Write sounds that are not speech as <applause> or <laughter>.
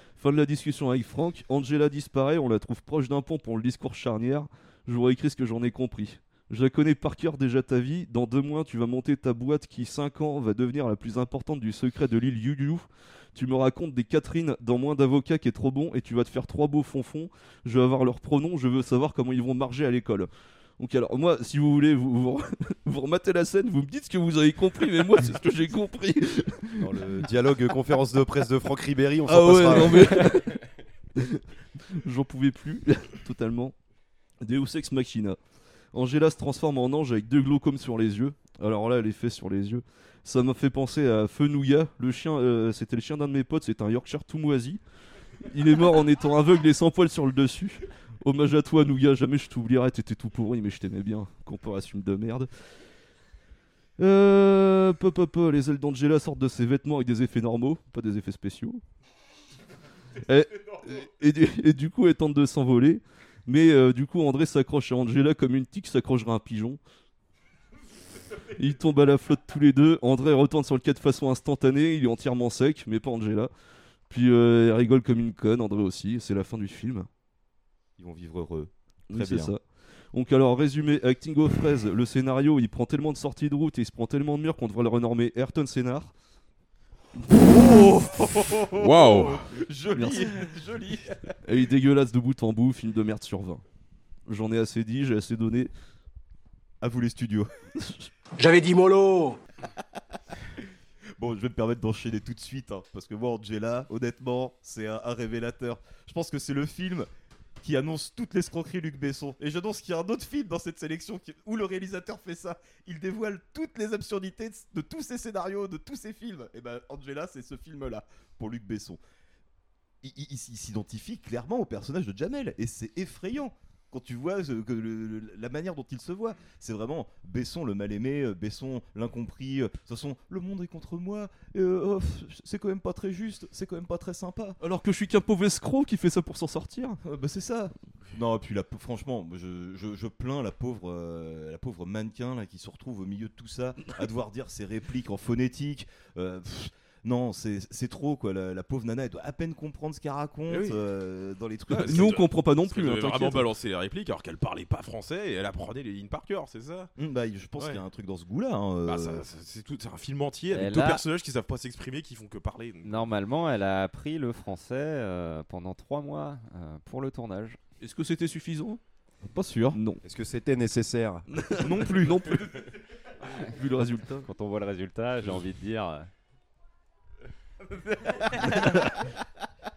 Fin de la discussion avec Franck. Angela disparaît, on la trouve proche d'un pont pour le discours charnière. Je vous réécris ce que j'en ai compris. Je la connais par cœur déjà ta vie. Dans deux mois, tu vas monter ta boîte qui, cinq ans, va devenir la plus importante du secret de l'île Yuliu. Tu me racontes des Catherine dans moins d'avocats qui est trop bon et tu vas te faire trois beaux fonfons. Je veux avoir leurs pronoms, je veux savoir comment ils vont marger à l'école. Donc alors moi, si vous voulez, vous, vous, <laughs> vous rematez la scène, vous me dites ce que vous avez compris, mais moi c'est ce que j'ai compris. Dans le dialogue euh, conférence de presse de Franck Ribéry, on s'en Ah ouais, passera. non mais... <laughs> J'en pouvais plus, totalement. Deus Ex Machina. Angela se transforme en ange avec deux glaucomes sur les yeux. Alors là, les fesses sur les yeux. Ça m'a fait penser à Fenouilla. Le chien, euh, c'était le chien d'un de mes potes, c'est un Yorkshire tout moisi. Il est mort en étant aveugle et sans poils sur le dessus. Hommage à toi, Nougat. Jamais je t'oublierai. T'étais tout pourri, mais je t'aimais bien. Comparation de merde. Euh, pop, pop, pop, les ailes d'Angela sortent de ses vêtements avec des effets normaux, pas des <laughs> effets spéciaux. et, et du, et du coup, elle tente de s'envoler. Mais euh, du coup, André s'accroche à Angela comme une tique s'accrochera à un <laughs> pigeon. Ils tombent à la flotte tous les deux. André retourne sur le quai de façon instantanée. Il est entièrement sec, mais pas Angela. Puis euh, elle rigole comme une conne, André aussi. C'est la fin du film. Ils vont vivre heureux. Oui, Très c'est bien. ça. Donc alors, résumé, acting aux fraises, le scénario, il prend tellement de sorties de route et il se prend tellement de murs qu'on devrait le renommer Ayrton Sénard. <laughs> Waouh. Joli, Merci. joli. Et il dégueulasse de bout en bout, film de merde sur 20. J'en ai assez dit, j'ai assez donné. À vous les <laughs> studios. J'avais dit mollo <laughs> Bon, je vais me permettre d'enchaîner tout de suite, hein, parce que moi, Angela, honnêtement, c'est un, un révélateur. Je pense que c'est le film qui annonce toute l'escroquerie Luc Besson. Et j'annonce qu'il y a un autre film dans cette sélection qui- où le réalisateur fait ça. Il dévoile toutes les absurdités de, de tous ses scénarios, de tous ses films. Et ben, Angela, c'est ce film-là, pour Luc Besson. Il, il- il s- il s'identifie clairement au personnage de Jamel, et c'est effrayant. Quand tu vois ce- que le- le- la manière dont il se voit, c'est vraiment Besson le mal-aimé, euh, Besson l'incompris, euh, de toute façon, le monde est contre moi, euh, oh, pff, c'est quand même pas très juste, c'est quand même pas très sympa. Alors que je suis qu'un pauvre escroc qui fait ça pour s'en sortir. Ah, bah c'est ça. Non, et puis la, pau- franchement, moi, je, je- je plains la pauvre, euh, la pauvre mannequin là, qui se retrouve au milieu de tout ça, à devoir dire ses répliques en phonétique. Euh, pff, non, c'est c'est trop quoi. La, la pauvre nana, elle doit à peine comprendre ce qu'elle raconte Eh oui. euh, dans les trucs. Ah, parce Nous, on qu'elle doit- comprend pas non parce qu'elle plus, hein, devait vraiment t'inquiète. balancer les répliques alors qu'elle parlait pas français et elle apprenait les lignes par cœur, c'est ça Mm, bah, je pense Ouais. qu'il y a un truc dans ce goût-là. hein, Bah, euh. ça- ça- c'est tout, c'est un film entier avec Et deux là- personnages qui savent pas s'exprimer, qui font que parler. donc. Normalement, elle a appris le français euh, pendant trois mois euh, pour le tournage. Est-ce que c'était suffisant Pas sûr. Non. Est-ce que c'était nécessaire <laughs> Non plus. Non plus. Vu le résultat. Quand on voit le résultat, j'ai envie de dire. euh,